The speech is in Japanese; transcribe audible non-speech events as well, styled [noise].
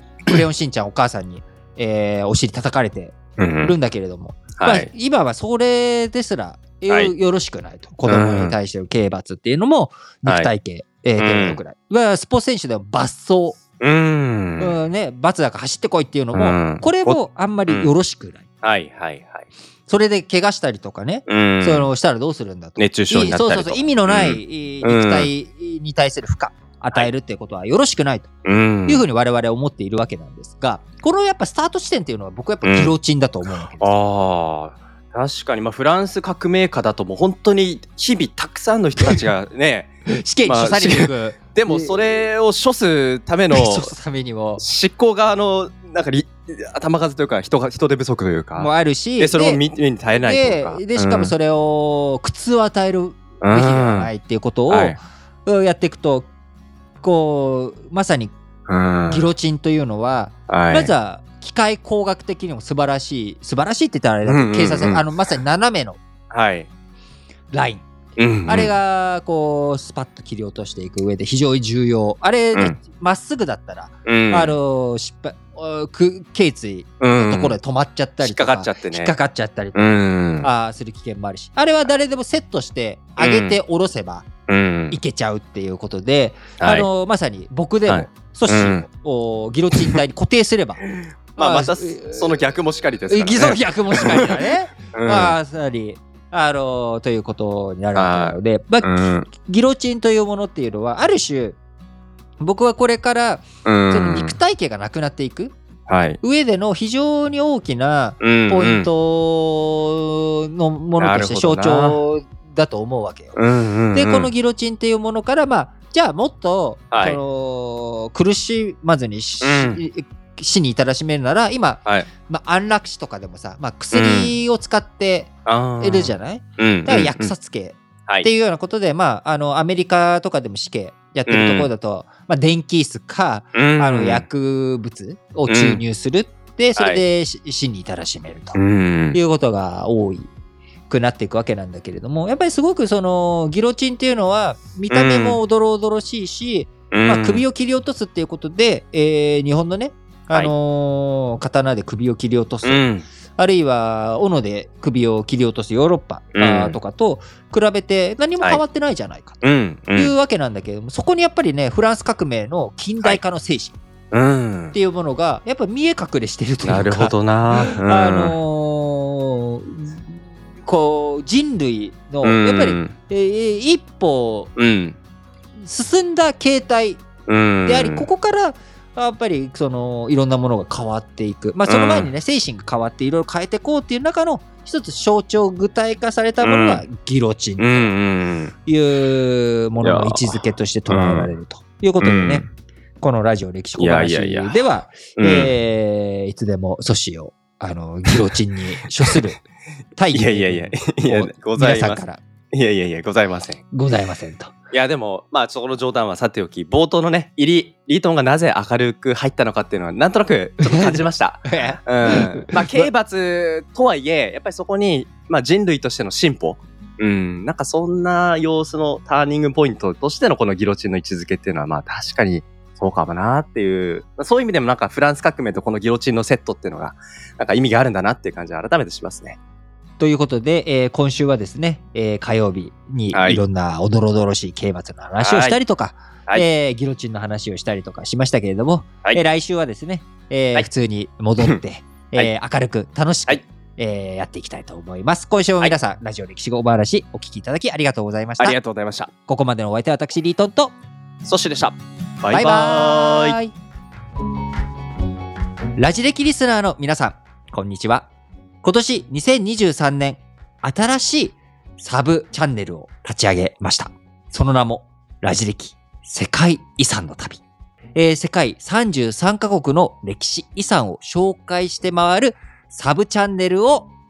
クレヨンしんちゃん」お母さんに、えーお尻叩かれてうるん。んだけれども、はまあい。、今はそれですらよ,、はいろしくないと子供に対しての刑罰っていうのもはい肉体刑、えー程度くらい、まあスポーツ選手でも罰走、うん。はうんね、罰だから走ってこいっていうのも、うんこれもあんまりよろしくない、いはいはい。それで怪我したりとかね、うん。それをしたらどうするんだと、熱中症になっそうたそりうとそうか。意味のない、うんえー肉体に対する負荷与えるっていうことはよろしくないとうん。いうふうに我々は思っているわけなんですがこのやっぱスタート地点っていうのは僕はやっぱギロチンだと思うわけです、ああ。確かに、まあ、フランス革命家だともう本当に日々たくさんの人たちがね死刑に処されていく、でもそれを処す [laughs] ためのそうそうためにも執行側のなんかり頭数というか人が人手不足というもかあるしでそれも見目に耐えないというかででしかもそれを苦痛を与えるべきれではないっていうことをはいうんやっていくとこうまさにうんギロチンというのははいまずは機械工学的にも素晴らしい素晴らしいって言ったらあれだうんうんうんけど警察あのまさに斜めのはい、ラインうんうんあれがこうスパッと切り落としていく上で非常に重要あれうんまっすぐだったらうんあの失敗あく頸椎うんところで止まっちゃったりと引っかかっちゃってね引っかかっちゃったりとかうんあーする危険もあるしあれは誰でもセットして上げて下ろせばうんいけちゃうっていうことで、はいあのまさに僕でも、はい阻止を、ギロチン体に固定すれば [laughs] まあまたあーその逆もしかりですからね偽造逆もしかりだね、 [laughs] うんまあさらにあのということになるわけなので、まあうんギロチンというものっていうのはある種僕はこれからうんその肉体系がなくなっていくはい上での非常に大きなポイントのものとして象徴だと思うわけよ。で、でこのギロチンっていうものから、まあ、じゃあもっと、はいその苦しまずにし、うん死に至らしめるなら、今、はいまあ、安楽死とかでもさ、まあ、薬を使っているじゃんない、だだから薬殺刑っていうようなことで、まあ、あのアメリカとかでも死刑やってるところだと、まあ、電気椅子か、あの薬物を注入するって、それでし死に至らしめると。いうことが多いくなっていくわけなんだけれどもやっぱりすごくそのギロチンっていうのは見た目もおどろおどろしいし、まあ、首をを切り落とすっていうことで、えー日本のね、あのー刀で首を切り落とす、あるいは斧で首を切り落とすヨーロッパ、うんあーとかと比べて何も変わってないじゃないかというわけなんだけれども、そこにやっぱりねフランス革命の近代化の精神っうんていうものがやっぱ見え隠れしてるというかなるほどなうんあのーこう人類のうんやっぱり、えー一歩うん進んだ形態うんであり、ここからやっぱりそのいろんなものが変わっていく、まあ、その前にね、精神が変わっていろいろ変えていこうっていう中の一つ象徴具体化されたものがギロチンうんうんというものの位置づけとして捉えられるということでね、このラジオ歴史小話いやいやいやではうんえーいつでも阻止をあのギロチンに処 [laughs] する大義いやいやいやいやをござい皆さまんせかんらいやいやいやございませんございませ [laughs] んと。いやでもまあそこの冗談はさておき冒頭のね入りリートンがなぜ明るく入ったのかっていうのはなんとなくちょっと感じましたうんまあ刑罰とはいえやっぱりそこに、まあ、人類としての進歩、うん、なんかそんな様子のターニングポイントとしてのこのギロチンの位置づけっていうのはまあ確かにそうかもなっていう、まあ、そういう意味でもなんかフランス革命とこのギロチンのセットっていうのがなんか意味があるんだなっていう感じは改めてしますね。ということで、えー今週はですね、えー火曜日にはいいろんなおどろどろしい刑罰の話をしたりとか、はいえーギロチンの話をしたりとかしましたけれども、はいえー来週はですね、えーはい普通に戻 [laughs] って、えー明るく楽しく、はいえーやっていきたいと思います。今週も皆さん、ラジオ歴史小話お聞きいただきありがとうございましあたり。がとうございました。ここまでのお相手は私、リートンと、ソッシュでした。バイババイイバーイラジ歴リスナーの皆さん、こんにちは。今年2023年、新しいサブチャンネルを立ち上げました。その名も、ラジ歴世界遺産の旅。えー、世界33カ国の歴史遺産を紹介して回るサブチャンネルを